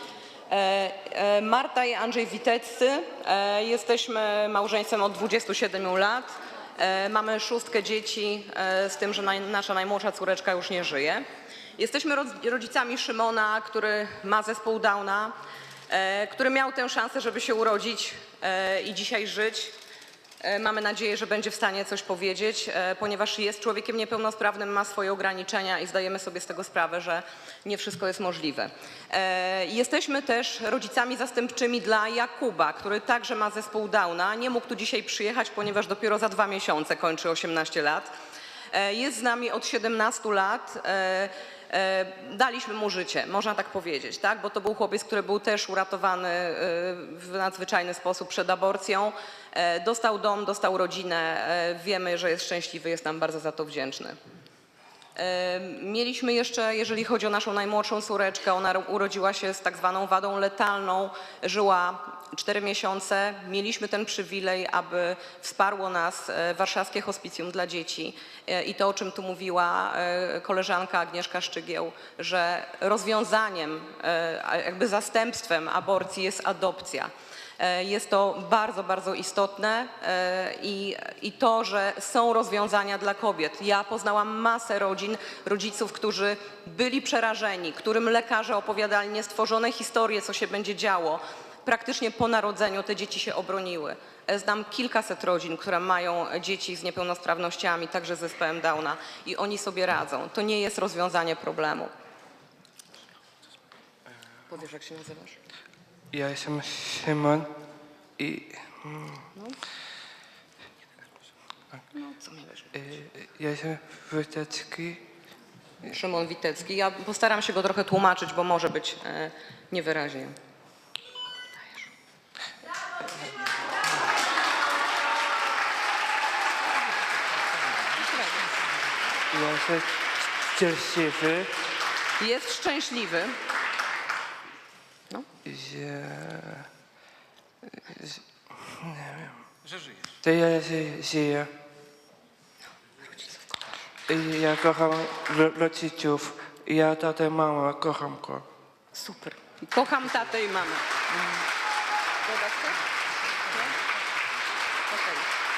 E, e, Marta i Andrzej Witeccy. Jesteśmy małżeństwem od 27 lat. Mamy szóstkę dzieci, z tym, że nasza najmłodsza córeczka już nie żyje. Jesteśmy rodz- rodzicami Szymona, który ma zespół Downa, który miał tę szansę, żeby się urodzić i dzisiaj żyć. E, Mamy nadzieję, że będzie w stanie coś powiedzieć, e, ponieważ jest człowiekiem niepełnosprawnym, ma swoje ograniczenia i zdajemy sobie z tego sprawę, że nie wszystko jest możliwe. E, Jesteśmy też rodzicami zastępczymi dla Jakuba, który także ma zespół Downa. Nie mógł tu dzisiaj przyjechać, ponieważ dopiero za dwa miesiące kończy 18 lat. Jest z nami od 17 lat. E, Daliśmy mu życie, można tak powiedzieć, tak? bo to był chłopiec, który był też uratowany e, w nadzwyczajny sposób przed aborcją. E, Dostał dom, dostał rodzinę. Wiemy, że jest szczęśliwy, jest nam bardzo za to wdzięczny. Mieliśmy jeszcze, jeżeli chodzi o naszą najmłodszą córeczkę, ona ro- urodziła się z tak zwaną wadą letalną, żyła 4 miesiące. Mieliśmy ten przywilej, aby wsparło nas e, Warszawskie Hospicjum dla Dzieci E, i to, o czym tu mówiła e, koleżanka Agnieszka Szczygieł, że rozwiązaniem, jakby zastępstwem aborcji jest adopcja. Jest to bardzo, bardzo istotne i, i to, że są rozwiązania dla kobiet. Ja poznałam masę rodzin, rodziców, którzy byli przerażeni, którym lekarze opowiadali niestworzone historie, co się będzie działo. Praktycznie po narodzeniu te dzieci się obroniły. E, Znam kilkaset rodzin, które mają dzieci z niepełnosprawnościami, także z zespołem Downa i oni sobie radzą. To nie jest rozwiązanie problemu. Powiesz, jak się nazywasz? Ja jestem Szymon i No, co miałeś? y, ja jestem Wojtecki. Szymon Witecki. Ja postaram się go trochę tłumaczyć, bo może być e, niewyraźnie. Ja jestem szczęśliwy, Jest szczęśliwy. że... że nie wiem. Że żyjesz. To ja ży- żyję. I ja kocham ro- rodziców. Ja tatę, mama, kocham go. Super. Kocham tatę i mamę. Dodasz coś? Nie? Okej.